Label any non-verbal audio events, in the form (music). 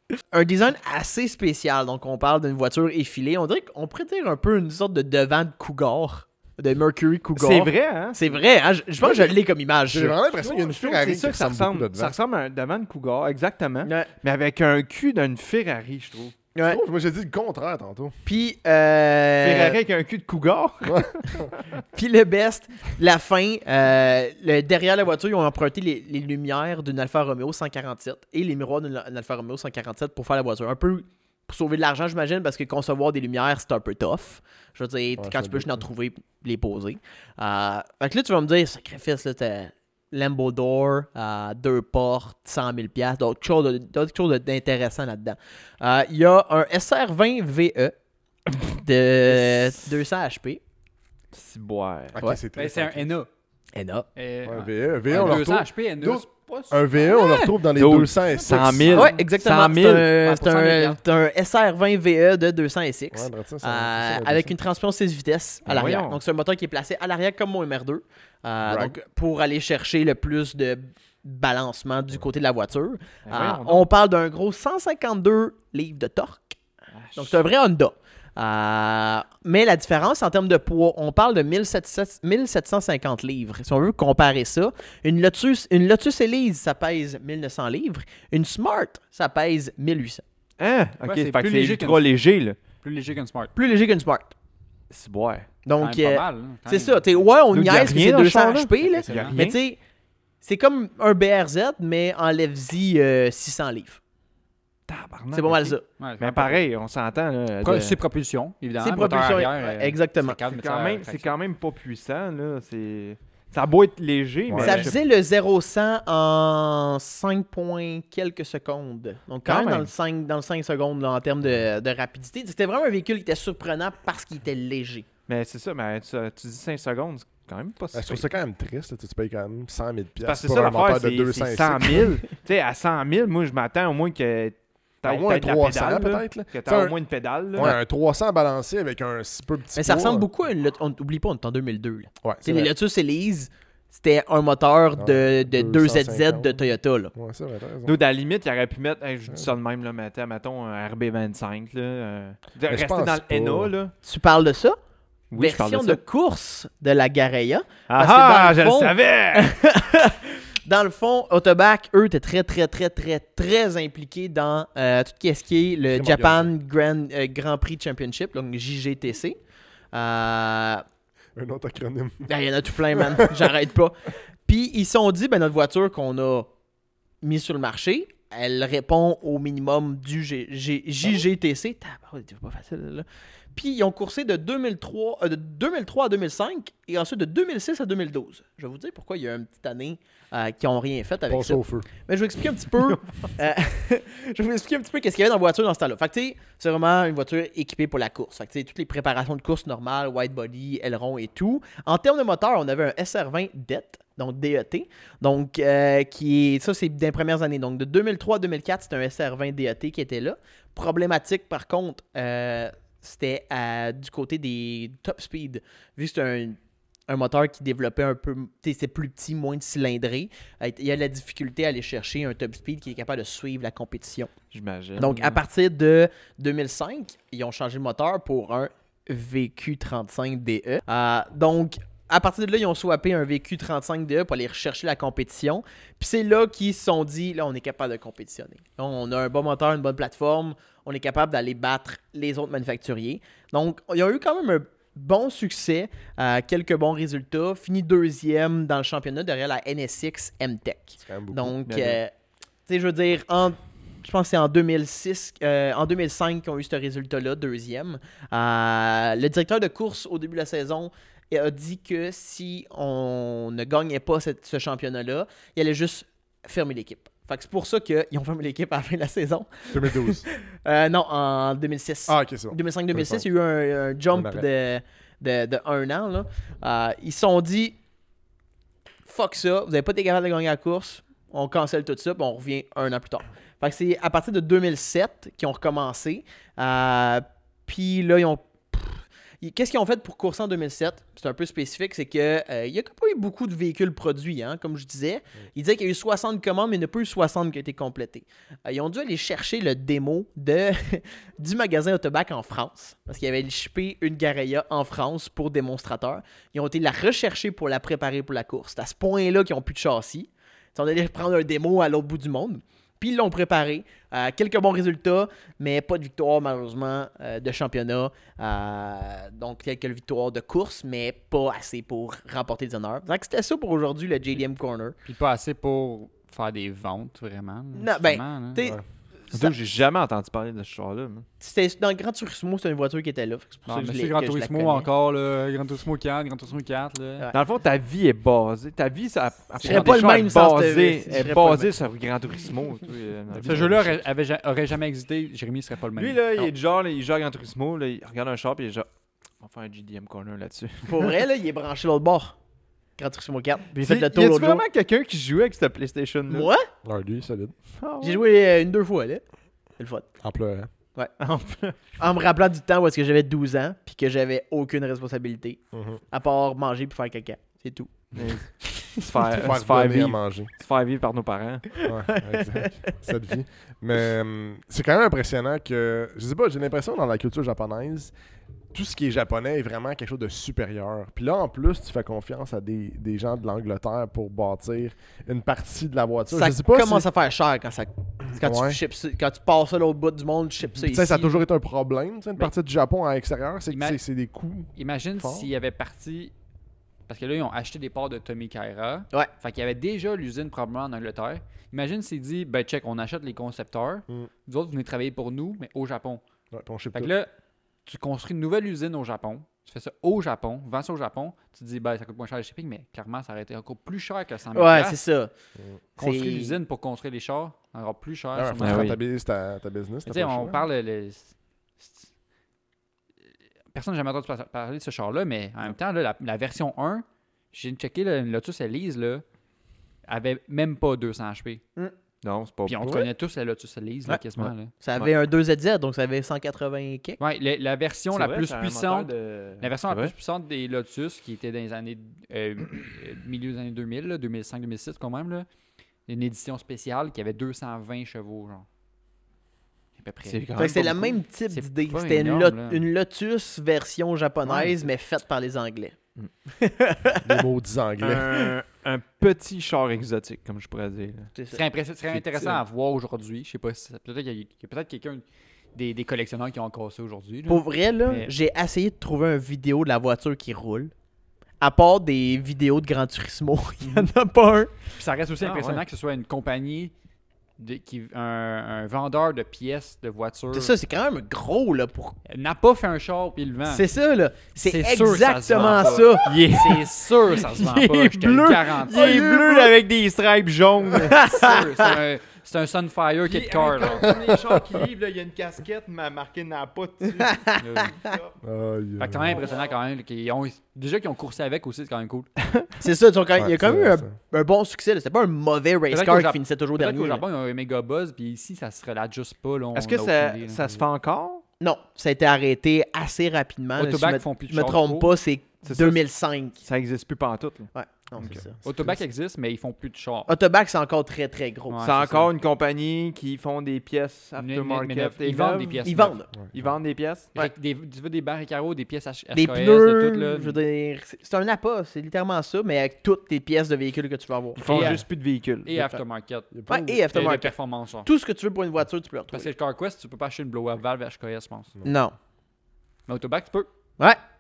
un design assez spécial. Donc, on parle d'une voiture effilée. On dirait qu'on pourrait dire un peu une sorte de devant de Cougar, de Mercury Cougar. c'est vrai, hein? C'est vrai, hein? Je, je pense que je l'ai comme image. J'ai vraiment l'impression qu'il y a une Je trouve Ferrari que qui c'est ça que ça ressemble beaucoup ressemble. de devant. Ça Mm. ressemble à un devant de Cougar, exactement. Ouais, Mais avec un cul d'une Ferrari, je trouve. ouais. Oh, Moi, j'ai dit le contraire tantôt. Puis, euh, Ferrari avec un cul de Cougar. puis le best, la fin, euh, le, derrière la voiture, ils ont emprunté les, les lumières d'une Alfa Romeo 147 et les miroirs d'une d'une Alfa Romeo 147 pour faire la voiture. Un peu pour sauver de l'argent, j'imagine, parce que concevoir des lumières, c'est un peu tough. Je veux dire, Ouais, quand ça tu doit, peux juste en ouais. trouver, les poser. Euh, fait que là, tu vas me dire, sacrifice, là, t'as Lambo Door, euh, deux portes, 100 000 piastres, d'autres choses de- d'autres choses d'intéressant là-dedans. Euh, Il y a un SR20 VE de 200 HP. C'est boire. Ok, Ouais. c'est Ben, triste, c'est un ok. NA. Ena. Euh, Ouais, Un ouais. VE, un VE, Un E, on le 200 retrouve. HP, NA. Deux- c'est pas super. Un VE, on le retrouve dans les Douze. 200 et 100 600. 000. Ouais, exactement. 100 C'est 000. un, c'est un- 100 000. c'est un SR20 VE E de 200 SX. Ouais, ben, ça, ça, euh, ça, ça, avec une transmission 6 vitesses à Ben l'arrière. voyons. Donc, c'est un moteur qui est placé à l'arrière comme mon MR2. euh, Right. donc, pour aller chercher le plus de balancement du côté de la voiture. Ben Euh, voyons donc. on parle d'un gros 152 livres de torque. Donc, c'est un vrai Honda. Euh, mais la différence en termes de poids, on parle de 1700 1750 livres. Si on veut comparer ça, une Lotus, une Lotus Elise, ça pèse 1900 livres. Une Smart, ça pèse 1800. Hein? Ok, Ouais, c'est c'est fait que plus c'est léger ultra qu'une- léger, là. Plus léger qu'une Smart. Plus léger qu'une Smart. C'est boire. Donc, Quand même euh, pas mal, hein, quand c'est même. ça. t'es- ouais, on Nous, y a niaise que rien c'est dans ce 200 char-là? HP, là. C'est rien. Mais tu sais, c'est comme un BRZ, mais enlève-y euh, 600 livres. Tabarnak. C'est pas mal ok. ça. Ouais, Mais pareil, on s'entend, là. Pro- de- C'est propulsion, évidemment. C'est Moteur propulsion, arrière, euh, exactement. c'est calme, C'est mais quand, ça, même, ça- c'est quand même pas puissant, là. C'est... Ça a beau être léger, Ouais. mais... Ça je- faisait le 0-100 en 5 points quelques secondes. Donc, quand, Quand même, dans même. le 5, dans le 5 secondes là, en termes de, de rapidité. C'était vraiment un véhicule qui était surprenant parce qu'il était léger. Mais c'est ça, mais tu, tu dis 5 secondes, c'est quand même pas si Ben, je trouve pire. ça quand même triste. là, tu payes quand même 100 000 Parce que piastres c'est pour ça, un l'affaire, moteur de c'est 200 c'est et 100 000. (laughs) tu sais, à 100 000, moi, je m'attends au moins que t'aies Au moins peut-être la 300 pédale, là, peut-être. là. que Tu sais, t'as un- au moins une pédale, là. Ouais, un 300 balancé avec un si peu petit Mais ça poids. ressemble beaucoup à une Lot- On Oublie pas, on est en 2002. Là. Ouais, Tu sais, euh, c'est les vrai. Lotus Elise, c'était un moteur de, de 2ZZ 250. de Toyota. là. Ouais, c'est vrai, t'as raison. Nous, dans la limite, il aurait pu mettre, hey, je dis ça de même, là, mais t'sais, mettons un RB25, là. euh, de je rester pense dans pas. le NA, là. Tu parles de ça? Oui, je parle Version de de, ça. course de la Gareya. parce que Ah ah, je dans le le fond- savais! Dans le fond, Autobac, eux, étaient très, très, très, très, très impliqués dans euh, tout ce qui est le Très Japan Grand, euh, Grand Prix Championship, donc JGTC. Euh, Un autre acronyme. (laughs) Ah, Il y en a tout plein, man. J'arrête pas. Puis ils se sont dit, ben, notre voiture qu'on a mise sur le marché, elle répond au minimum du G- G- JGTC. Tabarouette, c'est pas facile, là. Puis ils ont coursé de 2003, euh, de 2003 à 2005 et ensuite de 2006 à 2012. Je vais vous dire pourquoi il y a une petite année euh, qui n'ont rien fait avec Passe ça. au feu. Mais je vais expliquer un petit peu. euh, (laughs) je vais vous expliquer un petit peu qu'est-ce qu'il y avait dans la voiture dans ce temps-là. Fait que, tu sais, c'est vraiment une voiture équipée pour la course. Fait que, tu sais, toutes les préparations de course normales, wide body, aileron et tout. En termes de moteur, on avait un SR20 DET, E donc DET. Donc, euh, qui est, ça, c'est des premières années. Donc, de 2003 à 2004, c'était un SR20 DET E qui était là. Problématique, par contre, euh, c'était euh, du côté des top speed. Vu que c'est un, un moteur qui développait un peu, tu sais, c'est plus petit, moins de cylindrée, euh, il y a de la difficulté à aller chercher un top speed qui est capable de suivre la compétition. (laughs) J'imagine. Donc, à partir de 2005, ils ont changé le moteur pour un VQ35DE. Euh, donc, à partir de là, ils ont swappé un VQ35DE E pour aller rechercher la compétition. Puis c'est là qu'ils se sont dit, là, on est capable de compétitionner. Là, on a un bon moteur, une bonne plateforme, on est capable d'aller battre les autres manufacturiers. Donc, ils ont eu quand même un bon succès, euh, quelques bons résultats, fini deuxième dans le championnat derrière la NSX M-Tech. C'est quand même beaucoup. Donc, Bien euh, tu sais, je veux dire, en- je pense que c'est en 2006, euh, en 2005 qu'ils ont eu ce résultat-là, deuxième. Euh, le directeur de course au début de la saison a dit que si on ne gagnait pas cette- ce championnat-là, il allait juste fermer l'équipe. Fait que c'est pour ça qu'ils ont fermé l'équipe à la fin de la saison. (laughs) 2012. Euh, non, en 2006. ah, ok, c'est bon. 2005-2006, il y a eu un, un jump Un de, de, de un an. Là. Euh, ils se sont dit fuck ça, vous n'avez pas été capable de gagner la course, on cancelle tout ça, puis on revient un an plus tard. Fait que c'est à partir de 2007 qu'ils ont recommencé. Euh, puis là, ils ont. pff, ils- Qu'est-ce qu'ils ont fait pour courser en 2007 C'est un peu spécifique, c'est qu'il n'y a pas eu beaucoup de véhicules produits, hein, comme je disais. Ils disaient qu'il y a eu 60 commandes, mais il n'y en a pas eu 60 qui ont été complétées. Euh, ils ont dû aller chercher le démo de, (laughs) du magasin Autobac en France, parce qu'ils avaient shippé une Gareya en France pour démonstrateur. Ils ont été la rechercher pour la préparer pour la course. C'est à ce point-là qu'ils n'ont plus de châssis. Ils sont allés prendre un démo à l'autre bout du monde. Puis ils l'ont préparé. Euh, quelques bons résultats, mais pas de victoire malheureusement euh, de championnat. Euh, donc quelques victoires de course, mais pas assez pour remporter des honneurs. Donc c'était ça pour aujourd'hui le JDM Corner. Puis pas assez pour faire des ventes, vraiment. Non, ben, T'sais, Ouais. Surtout que j'ai jamais entendu parler de ce char-là. man. C'était dans le Grand Turismo, c'était une voiture qui était là. Fait que C'est pour ça que je l'ai- Grand que je la Turismo connais. encore, là, Grand Turismo 4, Grand Turismo 4. Là. Ouais. Dans le fond, ta vie est basée. Ta vie, ça. Je serais pas le même sans basé, cette- je serais est pas le basée sur Gran Turismo. tu sais, euh, dans la vie. Ce jeu-là aurait, avait ja- aurait jamais existé, Jérémy serait pas le même. Lui, là, il Non. est du genre, là, il joue à Gran Turismo, là, il regarde un char, puis il est genre. On va faire un GDM corner là-dessus. Pour vrai, là, il est branché l'autre bord. Grand Turismo 4. Puis il a fait Y le a tour l'autre jour. vraiment quelqu'un qui jouait avec cette PlayStation-là? Moi, Ah, lui, solide. Ah ouais. j'ai joué euh, une deux fois, là. C'est le fun. En pleurant. En plus. En me rappelant du temps où est-ce que j'avais 12 ans puis que j'avais aucune responsabilité Mm-hmm. Mhm. à part manger puis faire caca. C'est tout. se faire, Faire se faire donner à vivre, manger. se faire vivre par nos parents. (laughs) Ouais, exact. Cette vie. Mais hum, c'est quand même impressionnant que, je sais pas, j'ai l'impression dans la culture japonaise, tout ce qui est japonais est vraiment quelque chose de supérieur. Puis là, en plus, tu fais confiance à des, des gens de l'Angleterre pour bâtir une partie de la voiture. ça je sais pas commence si- à faire cher quand ça. Quand, Ouais. tu, ships ça- quand tu passes à l'autre bout du monde, tu chips ça Puis, tu ici. sais, ça a toujours été un problème, tu sais, une partie du Japon à l'extérieur, c'est que Mais- c'est- c'est des coûts. Imagine Fort. s'il avait parti. Parce que là, ils ont acheté des parts de Tommy Kaira. Ouais. Fait qu'il y avait déjà l'usine probablement en Angleterre. Imagine s'il dit ben check, on achète les concepteurs. Mm. Vous autres, vous venez travailler pour nous, mais au Japon. Ouais, puis on ship Fait que tout. là, tu construis une nouvelle usine au Japon. Tu fais ça au Japon, vends ça au Japon. Tu te dis ben ça coûte moins cher le shipping, mais clairement, ça aurait été encore plus cher que 100 000 Ouais, c'est ça. Construire C'est- l'usine pour construire les chars, encore plus cher. Ah, faut que sûrement. tu Ah oui. rentabilises ta, ta business. t'as Mais tu sais, pas le on choix. parle. le- c'est- Personne n'a jamais entendu par- parler de ce char-là, mais en même temps, là, la, la version 1, j'ai checké là, une Lotus Elise, là, avait même pas 200 HP. Non, c'est pas Puis on ouais? connaît tous la Lotus Elise, là, Ouais. quasiment. là. Ça avait un 2ZZ, donc ça avait 180 kicks. Ouais, la, la version la plus puissante. La version la C'est plus vrai? puissante des Lotus, qui était dans les années euh, euh, milieu des années 2000, 2005-2006 quand même, là, une édition spéciale qui avait 220 chevaux, genre. À peu près. C'est quand Fait que même c'est pas le beaucoup. même type C'est d'idée. pas C'était une, énorme, lot- là. une Lotus version japonaise, mais faite par les Anglais. Des maudits anglais. un, un petit char exotique, comme je pourrais dire. là. C'est Ce ça. serait, impressionnant- ce serait C'est intéressant ça. à voir aujourd'hui. Je sais pas si. Peut-être qu'il y a, qu'il y a peut-être quelqu'un des, des collectionneurs qui ont encore ça aujourd'hui. là. Pour vrai, là, Mm. Mais- j'ai essayé de trouver une vidéo de la voiture qui roule. à part des vidéos de Gran Turismo, (laughs) il n'y en a pas un. Puis ça reste aussi Ah, impressionnant ouais. que ce soit une compagnie, de- qui, un, un vendeur de pièces de voitures. C'est ça, c'est quand même gros, là. Pour... N'a pas fait un char puis il le vend. C'est ça, là. C'est Ah. C'est sûr que ça se exactement vend pas. ça. Il est- C'est sûr, ça se vend Il est pas. Je te le bleu. Ah, garantis. Il est bleu avec des stripes jaunes. C'est sûr, c'est un- C'est un Sunfire Kit Car. là. premier char qui livre, là, il y a une casquette m'a marqué Napa dessus. Aïe, Fait que quand aïe. même impressionnant quand même. qu'ils ont- déjà qu'ils ont coursé avec aussi, c'est quand même cool. C'est ça, tu vois, quand- il y a Ouais, quand même c'est eu vrai, un, un bon succès. là. C'était pas un mauvais race Peut-être car qu'au qui Jap- finissait toujours Peut-être dernier. qu'au là. Japon, ils ont un méga buzz, puis ici, ça se relate juste pas. là, on- Est-ce que on a ça, aucune idée, là. ça se fait encore? Non, ça a été arrêté assez rapidement. là, si Autobac je me, font plus de je me chars trompe trop. pas, c'est C'est ça, 2005. Ça n'existe plus pantoute. là. Ouais, non, c'est ça. Autobac existe, mais ils font plus de chars. Autobac, Ah, c'est encore très, très gros. Ouais. c'est c'est encore une compagnie qui font des pièces Mais- mais- mais neuf. aftermarket. et Ils vendent neuves. des pièces. Ils neuves. vendent. Ils vendent des pièces. Ouais. Des, tu veux des barres et carreaux, des pièces H- HKS, Des de pneus, tout, là. je veux dire, c'est- c'est un appât, c'est littéralement ça, mais avec toutes les pièces de véhicules que tu vas avoir. Ils font Et- euh, juste plus de véhicules. Et aftermarket. Il y a pas Ouais, où- et Et les aftermarket. performances. genre. Tout ce que tu veux pour une voiture, tu peux le Parce retrouver. que le CarQuest, tu peux pas acheter une blow-up valve HKS, je pense. Non. Mais Autobac, tu peux. Ouais.